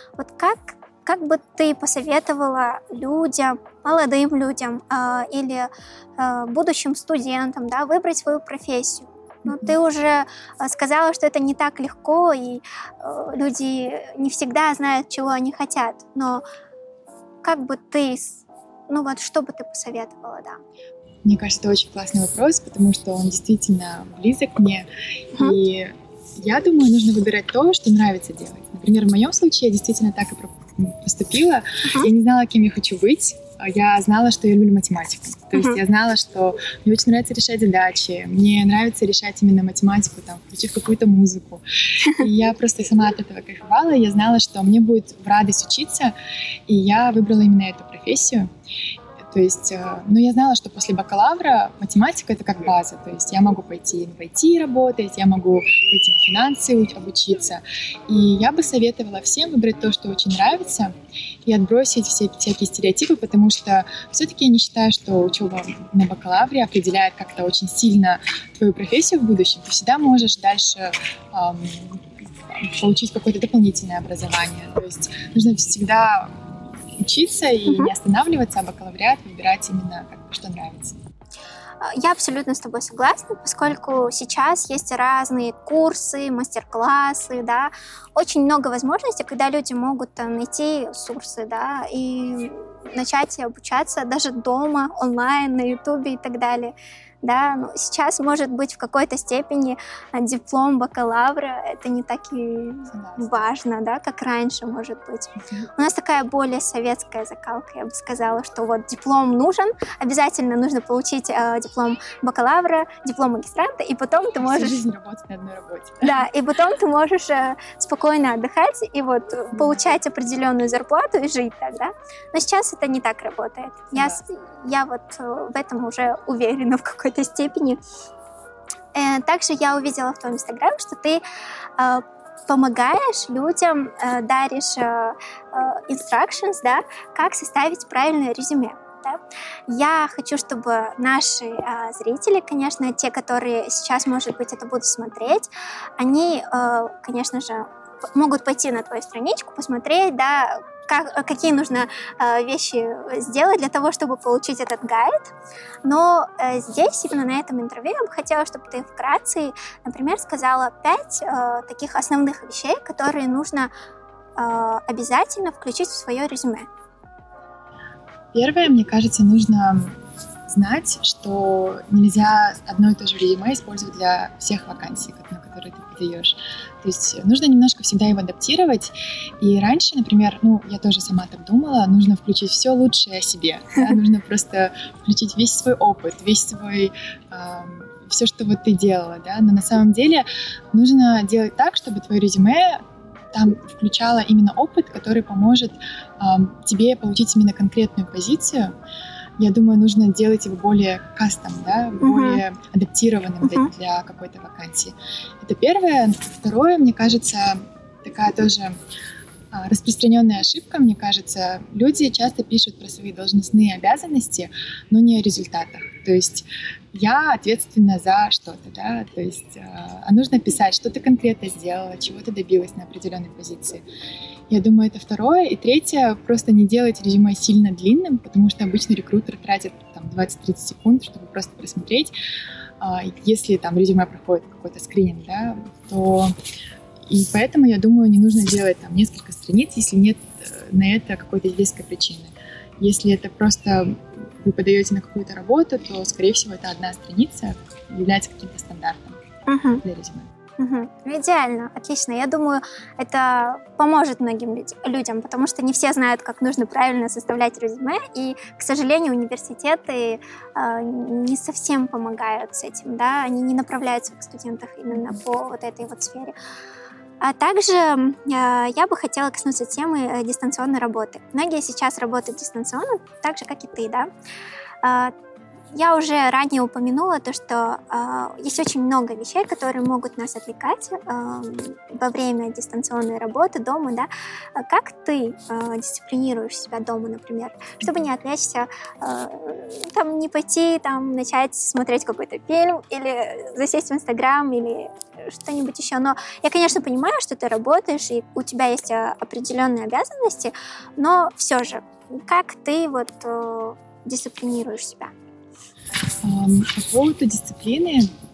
Вот как, как бы ты посоветовала людям, молодым людям э, или э, будущим студентам, да, выбрать свою профессию? Ну, ты уже а, сказала, что это не так легко, и люди не всегда знают, чего они хотят. Но как бы ты, ну вот, что бы ты посоветовала, да? Мне кажется, это очень классный вопрос, потому что он действительно близок мне. Uh-huh. И я думаю, нужно выбирать то, что нравится делать. Например, в моем случае я действительно так и поступила, uh-huh. я не знала, кем я хочу быть. Я знала, что я люблю математику. То есть uh-huh. я знала, что мне очень нравится решать задачи, мне нравится решать именно математику, там, включив какую-то музыку. И я просто сама от этого кайфовала, я знала, что мне будет в радость учиться, и я выбрала именно эту профессию. То есть, э, ну, я знала, что после бакалавра математика — это как база. То есть я могу пойти в IT работать, я могу пойти на финансы обучиться. И я бы советовала всем выбрать то, что очень нравится, и отбросить все всякие стереотипы, потому что все-таки я не считаю, что учеба на бакалавре определяет как-то очень сильно твою профессию в будущем. Ты всегда можешь дальше эм, получить какое-то дополнительное образование. То есть нужно всегда учиться и uh-huh. не останавливаться, а бакалавриат выбирать именно как, что нравится. А, я абсолютно с тобой согласна, поскольку сейчас есть разные курсы, мастер-классы, да, очень много возможностей, когда люди могут там, найти курсы, да, и начать обучаться даже дома, онлайн, на ютубе и так далее да, ну, сейчас, может быть, в какой-то степени а, диплом бакалавра это не так и важно, да, как раньше, может быть. У нас такая более советская закалка, я бы сказала, что вот диплом нужен, обязательно нужно получить э, диплом бакалавра, диплом магистранта, и потом ты можешь... Всю жизнь работать на одной работе. Да, и потом ты можешь э, спокойно отдыхать и вот получать определенную зарплату и жить так, да. Но сейчас это не так работает. Я, я вот э, в этом уже уверена в какой-то какой-то степени. Э, также я увидела в твоем инстаграме, что ты э, помогаешь людям, э, даришь instructions, да, как составить правильное резюме. Я хочу, чтобы наши э, зрители, конечно, те, которые сейчас, может быть, это будут смотреть, они, э, конечно же, могут пойти на твою страничку, посмотреть, да, как, какие нужно э, вещи сделать для того, чтобы получить этот гайд. Но э, здесь, именно на этом интервью, я бы хотела, чтобы ты вкратце, например, сказала пять э, таких основных вещей, которые нужно э, обязательно включить в свое резюме. Первое, мне кажется, нужно знать, что нельзя одно и то же резюме использовать для всех вакансий, на которые ты подаешь. То есть нужно немножко всегда его адаптировать. И раньше, например, ну, я тоже сама так думала, нужно включить все лучшее о себе. Да? Нужно просто включить весь свой опыт, весь свой... Все, что вот ты делала, да, но на самом деле нужно делать так, чтобы твое резюме там включало именно опыт, который поможет эм, тебе получить именно конкретную позицию, я думаю, нужно делать его более кастом, да, uh-huh. более адаптированным uh-huh. для, для какой-то вакансии. Это первое. Второе, мне кажется, такая тоже а, распространенная ошибка, мне кажется, люди часто пишут про свои должностные обязанности, но не о результатах. То есть я ответственна за что-то, да, то есть а нужно писать, что ты конкретно сделала, чего ты добилась на определенной позиции. Я думаю, это второе. И третье, просто не делать резюме сильно длинным, потому что обычно рекрутер тратит там 20-30 секунд, чтобы просто просмотреть. А, если там резюме проходит какой-то скрининг, да, то и поэтому, я думаю, не нужно делать там несколько страниц, если нет э, на это какой-то веской причины. Если это просто вы подаете на какую-то работу, то, скорее всего, это одна страница является каким-то стандартом uh-huh. для резюме. Угу. Идеально, отлично. Я думаю, это поможет многим людям, потому что не все знают, как нужно правильно составлять резюме, и, к сожалению, университеты э, не совсем помогают с этим, да, они не направляют своих студентов именно по вот этой вот сфере. А также э, я бы хотела коснуться темы э, дистанционной работы. Многие сейчас работают дистанционно, так же, как и ты, да. Я уже ранее упомянула то, что э, есть очень много вещей, которые могут нас отвлекать э, во время дистанционной работы дома, да. Как ты э, дисциплинируешь себя дома, например, чтобы не отвлечься, э, там не пойти, там начать смотреть какой-то фильм или засесть в Инстаграм или что-нибудь еще. Но я, конечно, понимаю, что ты работаешь и у тебя есть определенные обязанности, но все же, как ты вот э, дисциплинируешь себя? По поводу дисциплины,